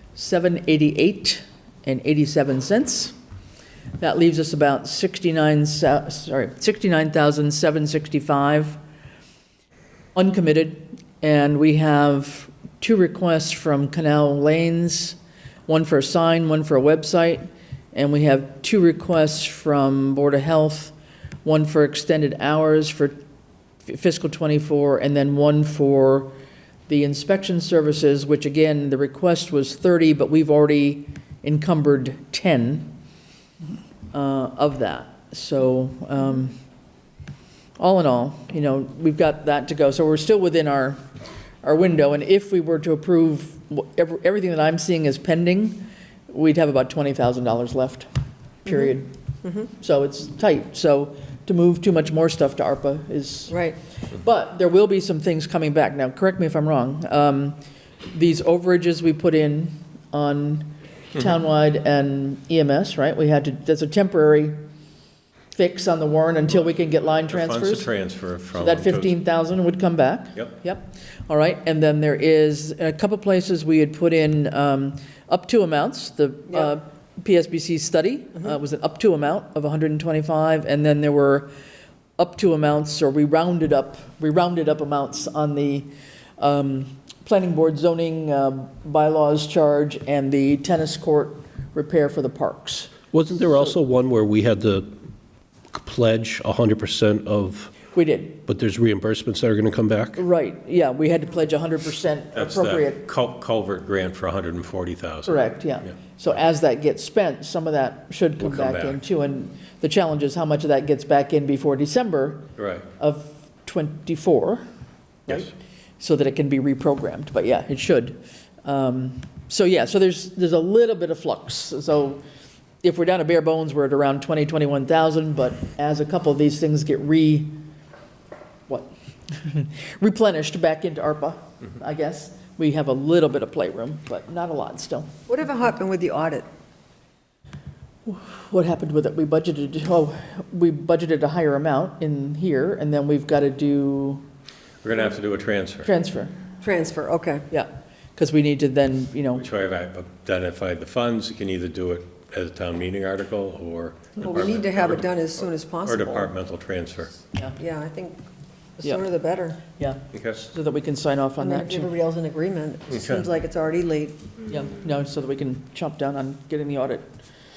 788 and 87 cents. That leaves us about 69, so- sorry, 69,765 uncommitted. And we have two requests from Canal Lanes, one for a sign, one for a website. And we have two requests from Board of Health, one for extended hours for fiscal '24, and then one for the inspection services, which again, the request was 30, but we've already encumbered 10 uh, of that. So um, all in all, you know, we've got that to go. So we're still within our, our window. And if we were to approve, wh- ev- everything that I'm seeing is pending, we'd have about $20,000 left, period. So it's tight. So to move too much more stuff to ARPA is, Right. but there will be some things coming back. Now, correct me if I'm wrong. Um, These overages we put in on Mm-hmm. townwide and EMS, right? We had to, that's a temporary fix on the warrant until we can get line The Funds to transfers. transfer from. So that to- 15,000 would come back? Yep. Yep. All right. And then there is a couple places we had put in um, up to amounts, the uh, PSBC study uh, was an up to amount of 125, and then there were up to amounts, or we rounded up, we rounded up amounts on the um, planning board zoning uh, bylaws charge and the tennis court repair for the parks. Wasn't there also one where we had to pledge 100% of, We did, but there's reimbursements that are going to come back? right, yeah, we had to pledge 100% That's appropriate that cul- culvert grant for 140,000. Correct, yeah. Yeah. So as that gets spent, some of that should come Will come back in back. too. And the challenge is how much of that gets back in before December Right, of '24, yes. so that it can be reprogrammed. But yeah, it should. Um, So yeah, so there's, there's a little bit of flux. So if we're down to bare bones, we're at around 20, 21,000, but as a couple of these things get re, what? Replenished back into ARPA, Mm-hmm. I guess, we have a little bit of playroom, but not a lot still. Whatever happened with the audit? What happened with it? We budgeted, oh, we budgeted a higher amount in here, and then we've got to do We're going to have to do a transfer, transfer. Transfer, okay. Yeah, because we need to then, you know, which way I've identified the funds. You can either do it as a town meeting article or. Well, we need to department- have or- it done as soon as Or possible. departmental transfer. yeah, Yeah, I think the Yeah. sooner the better. yeah, Okay. so that we can sign off I on mean, that if too. everybody else in agreement, it seems Okay. like it's already late. Yeah, no, so that we can chop down on getting the audit